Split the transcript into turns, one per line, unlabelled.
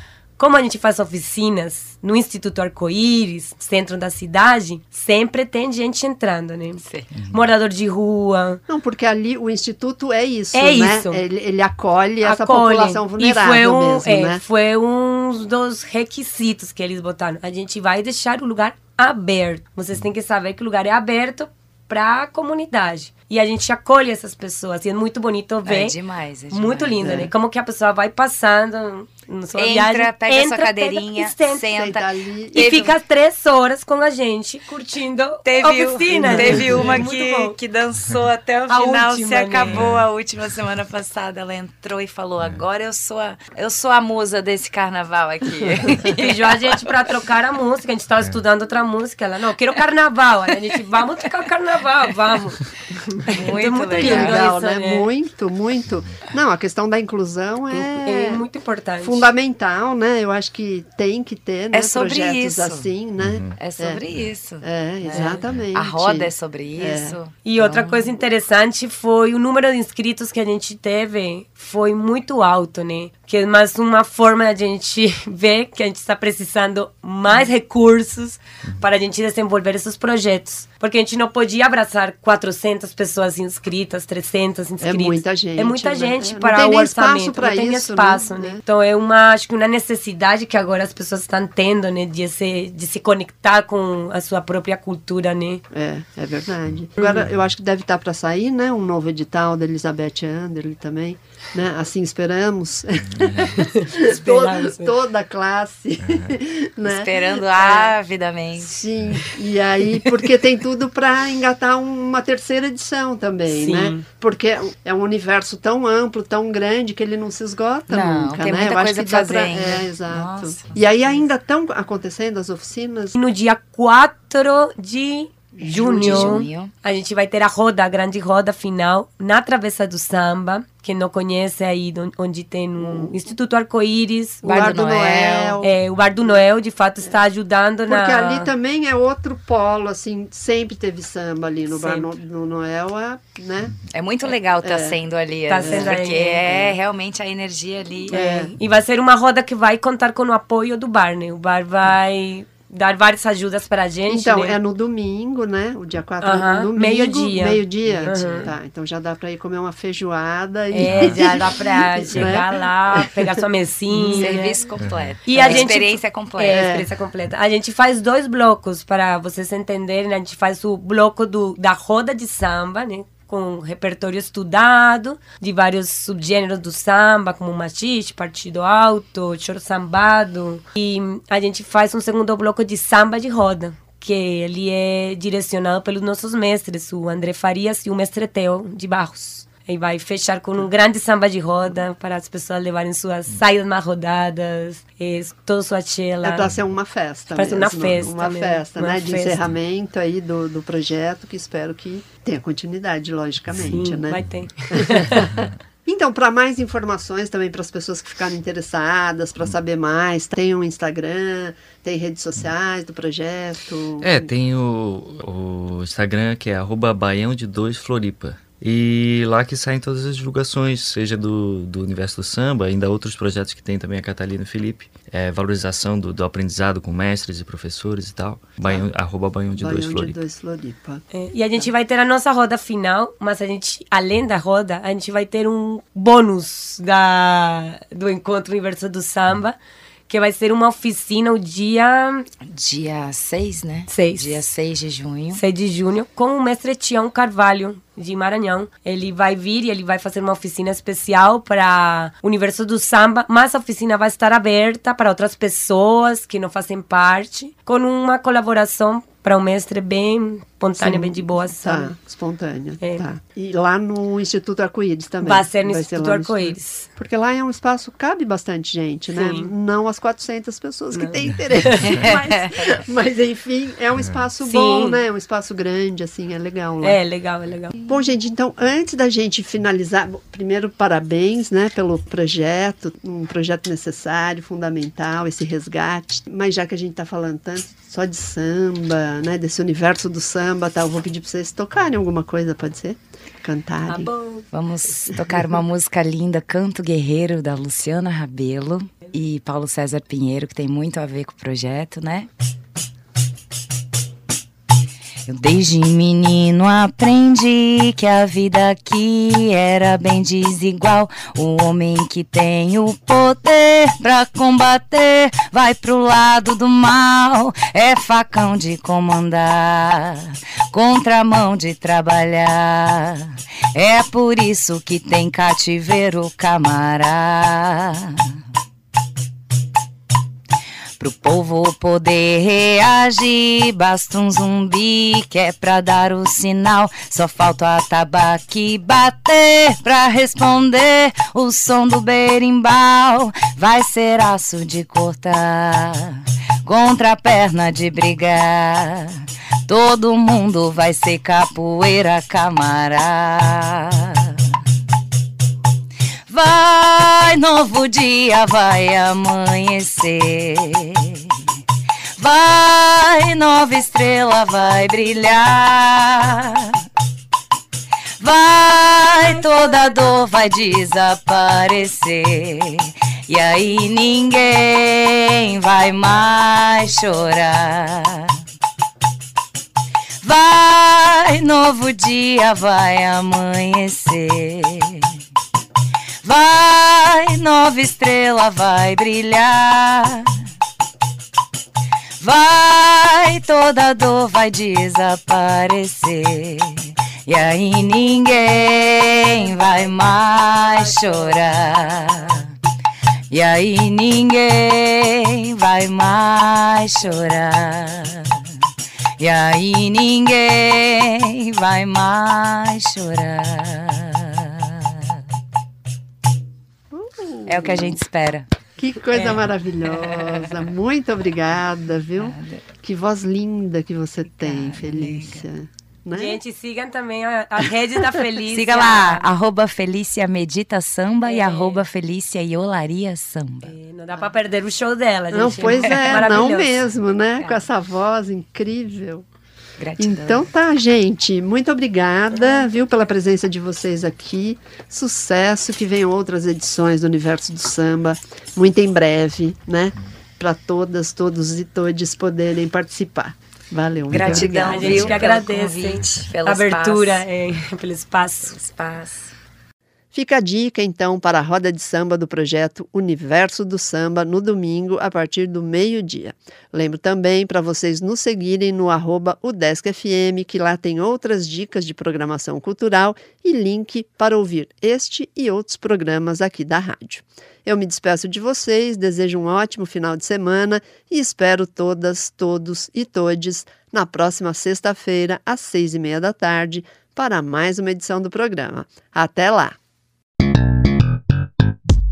como a gente faz oficinas no Instituto Arco-Íris, centro da cidade, sempre tem gente entrando, né?
Sim.
Morador de rua,
Não, porque ali o instituto é isso,
É
né?
isso.
Ele, ele acolhe essa
acolhe.
população
E
vulnerável
foi um,
mesmo,
é,
né?
Foi um dos requisitos que eles botaram. A gente vai deixar o lugar aberto. Vocês têm que saber que o lugar é aberto para a comunidade. E a gente acolhe essas pessoas. E é muito bonito ver.
É demais, é demais.
Muito lindo, né? Como que a pessoa vai passando na sua
Entra,
viagem,
pega a sua
pega
cadeirinha,
e senta.
senta.
Ali.
E
Teve-
fica três horas com a gente, curtindo
Teve,
a oficina.
teve
né?
uma que, que dançou até o
A
final,
última,
se
né?
acabou a última semana passada. Ela entrou e falou: agora eu sou a, eu sou a musa desse carnaval aqui.
Pediu a gente pra trocar a música, a gente tava estudando outra música. Ela, não, quero carnaval. Aí a gente, vamos tocar carnaval, vamos.
Muito
É muito
legal.
lindo
legal,
isso,
né?
né?
Muito, muito. Não, a questão da inclusão é,
É muito importante.
Fundamental, né? Eu acho que tem que ter, né?
É sobre
projetos
isso.
assim, né?
É sobre isso.
É, exatamente.
A roda é sobre isso.
E outra
Então,
coisa interessante foi o número de inscritos que a gente teve foi muito alto, né? Que é mais uma forma de a gente ver que a gente está precisando mais recursos para a gente desenvolver esses projetos. Porque a gente não podia abraçar 400 pessoas inscritas, 300 inscritos.
muita gente,
É muita
né?
gente
É,
para o orçamento. não tem
isso,
espaço,
né?
né? Então é uma, acho que uma necessidade que agora as pessoas estão tendo, né? De se, de se conectar com a sua própria cultura, né?
É, é verdade. Agora, eu acho que deve estar para sair, né? Um novo edital da Elizabeth Anderle também, né? Assim esperamos. toda,
Esperamos, né?
toda a classe, né?
Esperando
É.
avidamente.
Sim, e aí, porque tem tudo para engatar uma terceira edição também,
Sim.
né? Porque é um universo tão amplo, tão grande, que ele não se esgota
Não,
nunca,
tem
né?
muita
Eu acho
coisa
que
pra
dá pra-. É, exato.
Nossa.
E aí ainda estão acontecendo as oficinas?
No dia 4 de junho,
junho.
a gente vai ter a roda, a grande roda final na Travessa do Samba. Quem não conhece aí, onde tem o Instituto Arco-Íris,
O
Bar
Bar
do
do
Noel.
Noel.
é, o Bar do Noel, de fato, está ajudando na...
Porque ali também é outro polo, assim, sempre teve samba ali no Bar no,
Sempre.
no Noel, é, né?
É muito legal estar
É.
sendo ali,
Tá
né?
sendo
porque
aí,
é realmente a energia ali.
É, E vai ser uma roda que vai contar com o apoio do bar, né? O bar vai dar várias ajudas para a gente,
Então,
né?
é no domingo, né? O dia 4 é
Aham,
no domingo.
meio-dia.
Meio-dia?
Aham.
Tá, então já dá para ir comer uma feijoada. E...
É, já dá pra
Né?
chegar lá, pegar sua mesinha, né?
Serviço completo.
E a gente-
experiência completa.
É, experiência completa. A gente faz dois blocos, para vocês entenderem. A gente faz o bloco do, da roda de samba, né? Com repertório estudado, de vários subgêneros do samba, como machiste, partido alto, choro sambado. E a gente faz um segundo bloco de samba de roda, que ele é direcionado pelos nossos mestres, o André Farias e o mestre Theo de Barros. E vai fechar com um grande samba de roda para as pessoas levarem suas saídas mais rodadas, e toda sua chela.
É para ser uma festa
Para ser uma festa
Uma
mesmo,
festa,
uma
né? De
festa.
encerramento aí do, do projeto, que espero que tenha continuidade, logicamente,
Sim,
né?
vai ter.
Então, para mais informações também para as pessoas que ficaram interessadas, para saber mais, tem um Instagram, tem redes sociais do projeto.
É, tem o, o Instagram que é arroba Baião de 2 Floripa. E lá que saem todas as divulgações, seja do, do universo do samba, ainda outros projetos que tem também a Catalina e o Felipe. É, valorização do, do aprendizado com mestres e professores e tal. Baião, Arroba Baião de 2
Baião de
Floripa.
dois Floripa.
É, e a gente vai ter a nossa roda final, mas a gente, além da roda, a gente vai ter um bônus da, do Encontro Universo do Samba, que vai ser uma oficina o dia
Dia 6, né?
6.
Dia 6 de junho.
6 de junho, com o mestre Tião Carvalho, de Maranhão. Ele vai vir e ele vai fazer uma oficina especial para o universo do samba, mas a oficina vai estar aberta para outras pessoas que não fazem parte, com uma colaboração para o mestre bem espontânea,
Sim.
bem de boa,
Tá,
sabe?
espontânea.
É.
Tá. E lá no Instituto Arco-Íris também.
Vai ser no Instituto
lá
Arco-Íris.
Porque lá é um espaço, cabe bastante gente, né?
Sim.
Não as 400 pessoas que
Não.
têm interesse. mas, mas, enfim, é um espaço
Sim.
bom, né? É um espaço grande, assim, é legal lá.
É legal, é legal.
Bom, gente, então, antes da gente finalizar, bom, primeiro, parabéns, né, pelo projeto, um projeto necessário, fundamental, esse resgate. Mas já que a gente está falando tanto só de samba, né, desse universo do samba, tá, eu vou pedir para vocês tocarem alguma coisa, pode ser? Cantarem.
Tá bom.
Vamos tocar uma música linda, Canto Guerreiro, da Luciana Rabelo e Paulo César Pinheiro, que tem muito a ver com o projeto, né? Eu desde menino aprendi que a vida aqui era bem desigual. O homem que tem o poder pra combater vai pro lado do mal. É facão de comandar, contramão de trabalhar. É por isso que tem cativeiro camará. Pro povo poder reagir, basta um zumbi que é pra dar o sinal. Só falta a tabaque bater pra responder. O som do berimbau vai ser aço de cortar, contra a perna de brigar. Todo mundo vai ser capoeira camará. Vai, novo dia vai amanhecer. Vai, nova estrela vai brilhar. Vai, toda dor vai desaparecer. E aí ninguém vai mais chorar. Vai, novo dia vai amanhecer. Vai, nova estrela vai brilhar. Vai, toda dor vai desaparecer. E aí ninguém vai mais chorar. E aí ninguém vai mais chorar. E aí ninguém vai mais chorar. É o que a gente espera.
Que coisa
É.
maravilhosa. Muito obrigada, viu? Que voz linda que você tem, Felícia. Né?
Gente, sigam também a, a rede da Felícia.
Siga lá, arroba Felícia Medita Samba e
É.
arroba Felícia Iolaria Samba.
É, Não dá pra perder o show dela, gente.
Não, pois é, não mesmo, né? Com essa voz incrível.
Gratidão.
Então tá, gente. Muito obrigada, viu, pela presença de vocês aqui. Sucesso, que venham outras edições do Universo do Samba, muito em breve, né? Para todas, todos e todes poderem participar. Valeu, muito
Gratidão,
obrigada.
A gente
viu,
que
pelo
agradece
convite, pelo
a abertura,
espaço.
é, pelo espaço.
Espaço.
Fica a dica, então, para a roda de samba do projeto Universo do Samba no domingo, a partir do meio-dia. Lembro também para vocês nos seguirem no arroba UDescFM, que lá tem outras dicas de programação cultural e link para ouvir este e outros programas aqui da rádio. Eu me despeço de vocês, desejo um ótimo final de semana e espero todas, todos e todes na próxima sexta-feira, às seis e meia da tarde, para mais uma edição do programa. Até lá!